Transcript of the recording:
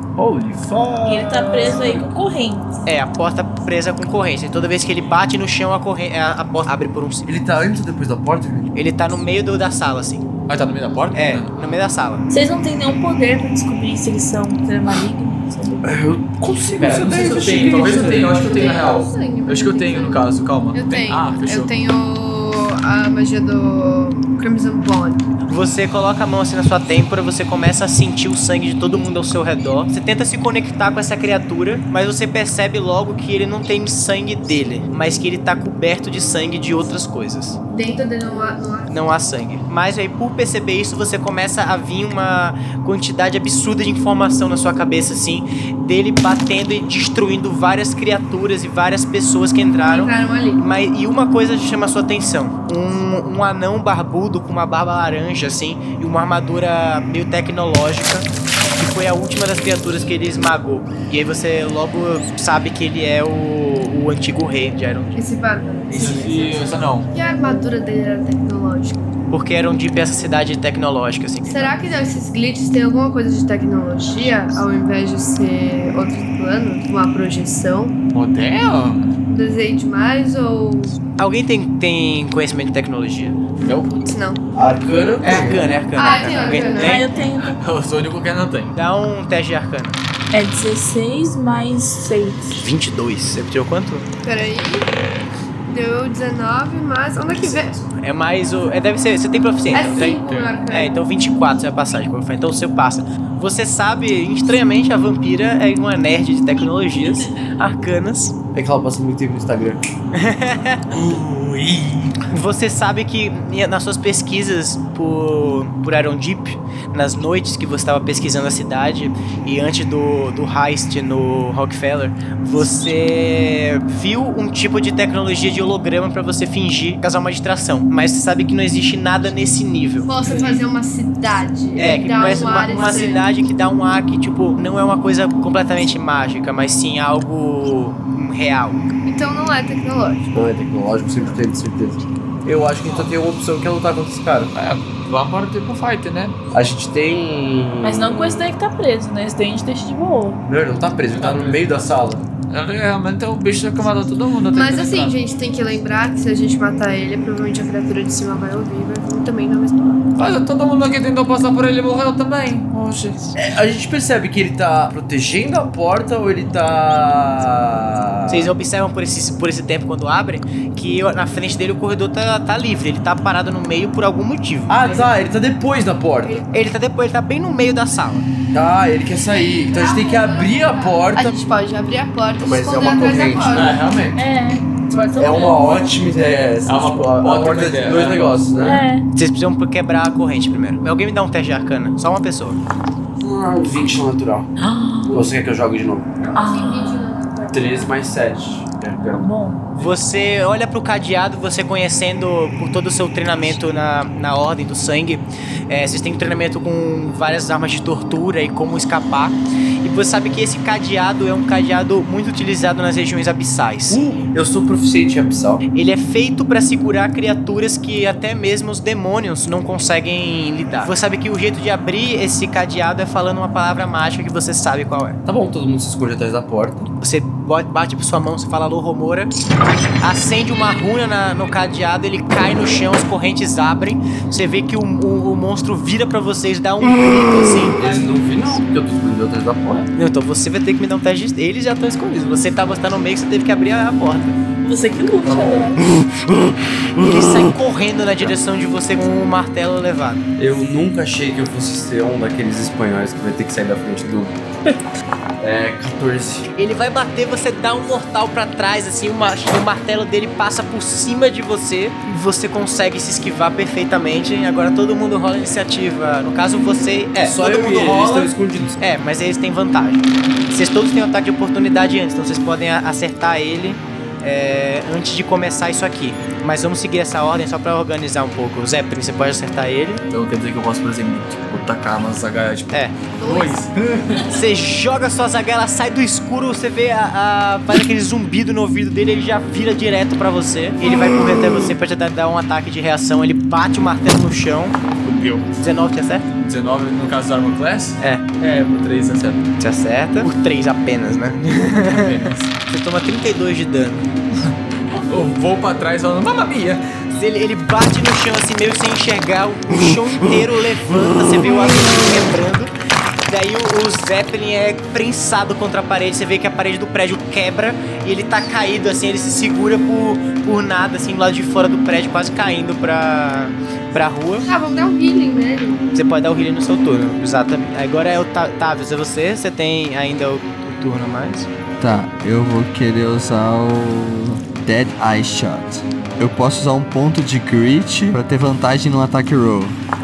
Holy fuck. E ele tá preso aí com correntes. É, a porta presa com corrente. E toda vez que ele bate no chão, a, corrente, a, a porta abre por um... si- Ele tá antes ou depois da porta, gente? Ele tá no meio do- da sala, assim. Ah, tá no meio da porta? É, no meio da sala. Vocês não têm nenhum poder pra descobrir se eles são malignos. É. sabe? Eu consigo, Pera, você não sei se eu investigate. tenho, talvez eu tenha, eu acho que eu tenho na Eu real. tenho sangue, Eu acho que eu mas tenho, tem no caso, calma. Eu tenho. Ah, fechou. eu tenho a magia do Crimson Bond. Você coloca a mão assim na sua têmpora, você começa a sentir o sangue de todo mundo ao seu redor. Você tenta se conectar com essa criatura, mas você percebe logo que ele não tem sangue dele, mas que ele tá coberto de sangue de outras coisas. Dentro dele não há, não há Não há sangue. Mas aí, por perceber isso, você começa a vir uma quantidade absurda de informação na sua cabeça, assim, dele batendo e destruindo várias criaturas e várias pessoas que entraram. entraram ali. Mas, e uma coisa chama a sua atenção: um, um anão barbudo com uma barba laranja, assim, e uma armadura meio tecnológica, que foi a última das criaturas que ele esmagou. E aí você logo sabe que ele é o, o antigo rei de Erond. Esse bárbaro. Isso, isso não. E a armadura dele era tecnológica. Porque Erond é essa cidade tecnológica, assim. Será que esses glitches têm alguma coisa de tecnologia ao invés de ser outro plano, uma projeção? Modelo? Desenho demais ou. Alguém tem, tem conhecimento de tecnologia? Putz, não. Arcano? É arcana, é arcana. Ah, arcana. tem arcana. Alguém Ah, tem? eu tenho. Eu sou o único que não tem. Dá um teste de arcana. É 16 mais 6. 22. Você tirou quanto? Peraí. Deu 19, mas. Onde é que vem? É mais o. É, deve ser. Você tem proficiência, É não tem? 5 no arcano. É, então 24 é a passagem, como eu falei. Então você passa. Você sabe, estranhamente, a vampira é uma nerd de tecnologias arcanas. É que ela passa muito tempo no Instagram. Você sabe que nas suas pesquisas por, por Iron Deep, nas noites que você estava pesquisando a cidade e antes do, do heist no Rockefeller, você viu um tipo de tecnologia de holograma para você fingir causar uma distração. Mas você sabe que não existe nada nesse nível. Posso fazer uma cidade. É, que Dar parece um uma, ar uma estranho. cidade que dá um ar que, tipo, não é uma coisa completamente mágica, mas sim algo hum, real. Então não é tecnológico. Não é tecnológico, sempre tem, certeza. Eu acho que a gente só tem uma opção que é lutar contra esse cara. Vamos para o Triple Fighter, né? A gente tem. Mas não com esse daí que tá preso, né? Esse daí a gente deixa de boa. Não, ele não tá preso, ele tá no meio da sala. Ele Realmente é o bicho que matou todo mundo. Mas assim, gente, tem que lembrar que se a gente matar ele, provavelmente a criatura de cima vai ouvir, vai vir também na mesma hora. Mas todo mundo aqui tentou passar por ele e morreu também. Oxe. É, A gente percebe que ele tá protegendo a porta ou ele tá. Vocês observam por esse, por esse tempo quando abre que na frente dele o corredor tá, tá livre, ele tá parado no meio por algum motivo. Ah, tá, ele tá depois da porta. Ele tá depois, ele tá bem no meio da sala. Tá, ele quer sair. Então a gente tem que abrir a A Então- porta. gente pode abrir a porta e Mas é esconder uma atrás corrente, da porta. Ah, né? realmente. É. É uma ótima ideia essa. É uma tipo, a, a ótima porta ideia. tem dois negócios, né? É. Vocês precisam quebrar a corrente primeiro. Alguém me dá um teste de arcana, só uma pessoa. Um 20 no natural. Ou Você quer que eu jogue de novo? Ah, 13 mais 7. bom. Você olha pro cadeado, você conhecendo por todo o seu treinamento na, na Ordem do Sangue. É, vocês têm treinamento com várias armas de tortura e como escapar. E você sabe que esse cadeado é um cadeado muito utilizado nas regiões abissais. eu sou proficiente em abissal. Ele é feito pra segurar criaturas que até mesmo os demônios não conseguem lidar. Você sabe que o jeito de abrir esse cadeado é falando uma palavra mágica que você sabe qual é. Tá bom, todo mundo se esconde atrás da porta. Você bota- bate por sua mão, você fala alô Romora, acende uma runa na- no cadeado, ele cai no chão, as correntes abrem. Você vê que o, o- o monstro vira pra vocês, dá um grito assim. Eles não vi não, porque eu tô escondido atrás da porta. Não, Então você vai ter que me dar um teste. de- Eles já estão escondidos. Você tava tá no meio que você teve que abrir a porta. Você que luta, né? Ele sai correndo na direção de você com o martelo levado. Eu nunca achei que eu fosse ser um daqueles espanhóis que vai ter que sair da frente do. é, 14. Ele vai bater, você dá um mortal pra trás, assim, uma- o martelo dele passa por cima de você e você consegue se esquivar perfeitamente. Agora todo mundo rola iniciativa. No caso, você. É, Só todo eu mundo e eles rola. estão escondidos. É, mas eles têm vantagem. Vocês todos têm um ataque de oportunidade antes, então vocês podem a- acertar ele é, antes de começar isso aqui. Mas vamos seguir essa ordem só pra organizar um pouco. Zé, primeiro você pode acertar ele. Então quer dizer que eu posso, por exemplo, tipo, tacar nas HH, tipo, É. Dois. Você joga sua zaga, ela sai do escuro, você vê a, a- faz aquele zumbido no ouvido dele, ele já vira direto pra você. Ele vai correr até você pra te dar- dar um ataque de reação. Ele bate o martelo no chão. fudeu. 19 te acerta? 19 no caso do Armor Class? É. É, por 3 acerta Te acerta. Por 3 apenas, né? apenas. Você toma 32 de dano. Eu vou pra trás falando, mamma mia! Ele, ele bate no chão assim, meio sem enxergar, o chão inteiro levanta, você vê o azul quebrando. Daí o, o Zeppelin é prensado contra a parede. Você vê que a parede do prédio quebra e ele tá caído, assim. Ele se segura por, por nada, assim, do lado de fora do prédio, quase caindo pra, pra rua. Ah, vamos dar um healing nele. Você pode dar o healing no seu turno, exatamente. Agora é o Ta- Tavius, é você. Você tem ainda o, o turno a mais? Tá, eu vou querer usar o Dead Eye Shot. Eu posso usar um ponto de grit pra ter vantagem no ataque roll.